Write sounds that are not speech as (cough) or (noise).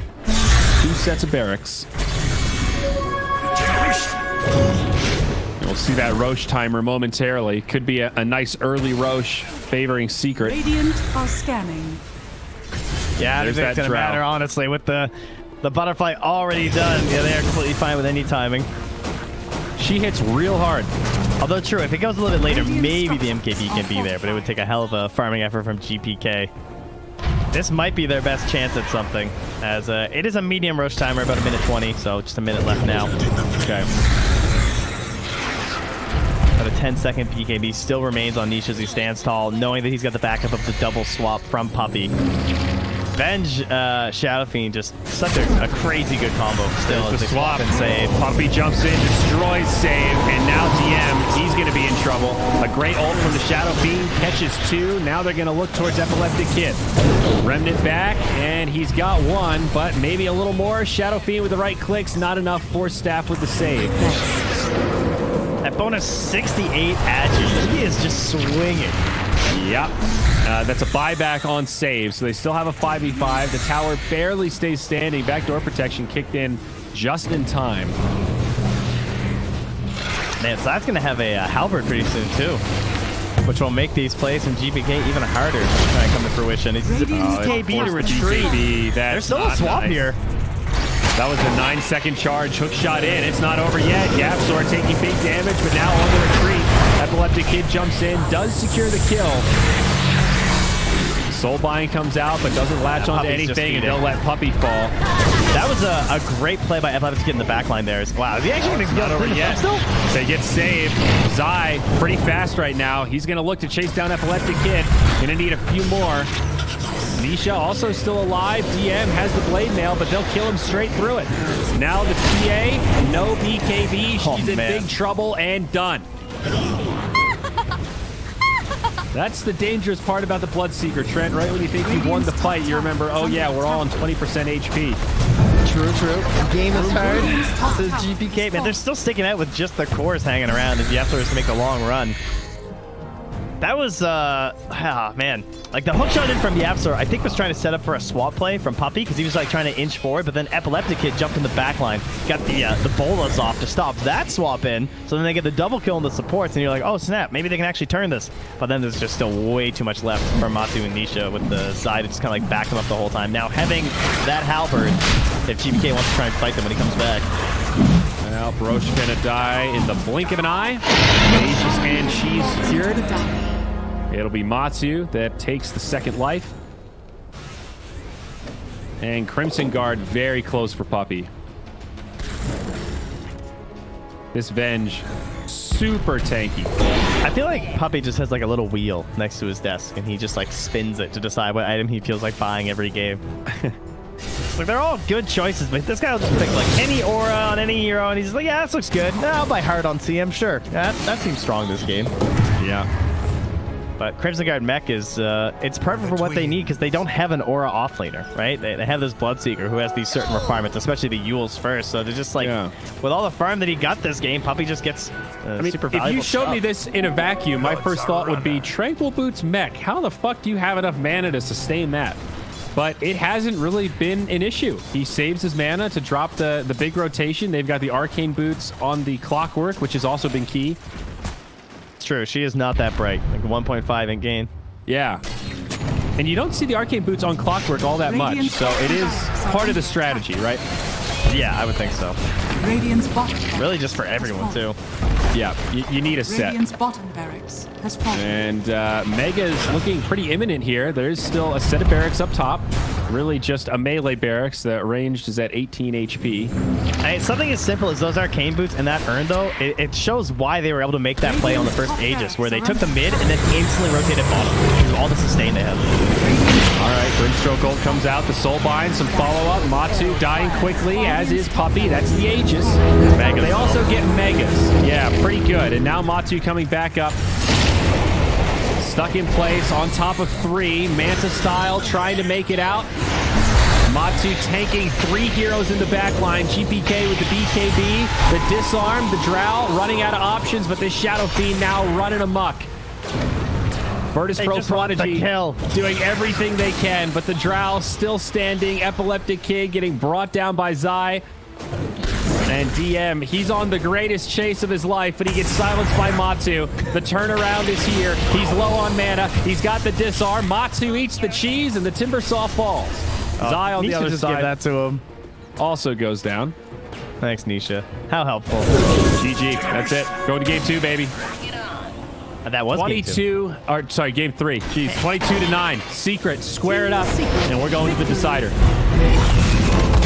Two sets of barracks. See that Rosh timer momentarily. Could be a, a nice early Rosh favoring Secret. Radiant are scanning. Yeah, There's that gonna drow. matter honestly with the the butterfly already done. Yeah, they are completely fine with any timing. She hits real hard. Although true, if it goes a little bit later, maybe the MKB can be there, but it would take a hell of a farming effort from GPK. This might be their best chance at something, as uh, it is a medium rush timer, about a minute 20, so just a minute left now. Okay. But 10 second BKB still remains on Nisha as he stands tall, knowing that he's got the backup of the double swap from Puppey. Venge uh, Shadow Fiend just such a, a crazy good combo still There's the swap swap. and save. Puppey jumps in, destroys save, and now DM, he's going to be in trouble. A great ult from the Shadow Fiend, catches two. Now they're going to look towards Epileptic Kid. Remnant back, and he's got one, but maybe a little more. Shadow Fiend with the right clicks, not enough. Force Staff with the save. That bonus 68 Agi, he is just swinging. Yep. Uh, that's a buyback on save, so they still have a 5v5. The tower barely stays standing. Backdoor protection kicked in just in time. Man, so that's going to have a uh, halberd pretty soon, too. Which will make these plays from GPK even harder to try and come to fruition. He's oh, KB to retreat. BKB, that's There's still a swap nice. here. That was a nine second charge. Hook shot in. It's not over yet. YapzOr taking big damage, but now on the retreat. Epileptic Kid jumps in, does secure the kill. Soulbind comes out, but doesn't latch Yeah, onto anything, and they'll let Puppey fall. That was a, a great play by Epileptic Kid in the back line there. Wow, is he actually going to go over yet. still? They get saved. Zai, pretty fast right now. He's going to look to chase down Epileptic Kid. Going to need a few more. Nisha also still alive. DM has the blade mail, but they'll kill him straight through it. Now the TA, no BKB. She's Oh, in big trouble and done. That's the dangerous part about the Bloodseeker, Trent. Right when you think you've won the fight, you remember, oh yeah, we're all on 20% HP. True, true. Game is hard. top The GPK, man, they're still sticking out with just the cores hanging around as YapzOr to make a long run. That was, uh, ah, man. Like, the hook shot in from YapzOr, I think was trying to set up for a swap play from Puppey because he was, like, trying to inch forward, but then Epileptic Kid jumped in the back line, got the uh, the bolas off to stop that swap in, so then they get the double kill in the supports, and you're like, oh, snap, maybe they can actually turn this. But then there's just still way too much left for Matu and Nisha with the side just kind of, like, back them up the whole time. Now, having that halberd, if GPK wants to try and fight them when he comes back. Now, Rosh gonna die in the blink of an eye. Aegis and she's secured. It'll be Matu that takes the second life. And Crimson Guard very close for Puppey. This Venge, super tanky. I feel like Puppey just has like a little wheel next to his desk, and he just like spins it to decide what item he feels like buying every game. (laughs) Like they're all good choices, but this guy will just pick like any aura on any hero, and he's like, yeah, this looks good. I'll buy hard on CM, sure. That that seems strong this game. Yeah. But Crimson Guard mech is uh, it's perfect for what they need because they don't have an aura offlaner, right? They, they have this Bloodseeker who has these certain requirements, especially the Euls first. So they're just like, Yeah. with all the farm that he got this game, Puppey just gets uh, I mean, super if you showed me this in a vacuum, my first thought would be Tranquil Boots mech. How the fuck do you have enough mana to sustain that? But it hasn't really been an issue. He saves his mana to drop the, the big rotation. They've got the Arcane Boots on the Clockwork, which has also been key. It's true. She is not that bright. Like 1.5 in gain. Yeah. And you don't see the Arcane Boots on Clockwork all that much, so it is part of the strategy, right? Yeah, I would think so. Radiant's bottom Really, just for everyone too. Yeah, you, you need a set. Radiant's bottom barracks has fallen. And uh, Mega's looking pretty imminent here. There's still a set of barracks up top. Really just a melee barracks. The ranged is at 18 HP. Hey, something as simple as those arcane boots and that urn, though, it, it shows why they were able to make that play on the first Aegis, where they took the mid and then instantly rotated bottom. All the sustain they have. All right, Grimstroke ult comes out. The Soul Bind, some follow-up. Matu dying quickly, as is Puppey. That's the Aegis. Megas. They also get Megas. Yeah, pretty good. And now Matu coming back up. Stuck in place on top of three. Manta style, trying to make it out. Matu tanking three heroes in the back line. GPK with the BKB, the disarm, the drow, running out of options, but this Shadow Fiend now running amok. Virtus They Pro Prodigy kill. doing everything they can, but the drow still standing. Epileptic Kid getting brought down by Zai. And DM, he's on the greatest chase of his life, but he gets silenced by Matu. The turnaround is here. He's low on mana. He's got the disarm. Matu eats the cheese, and the Timbersaw falls. Zai on the other just side give that to him. also goes down. Thanks, Nisha. How helpful. GG. That's it. Going to game two, baby. Uh, That was game two. 22, or sorry, game three. Jeez, 22 to 9. Secret, square it up. And we're going to the decider.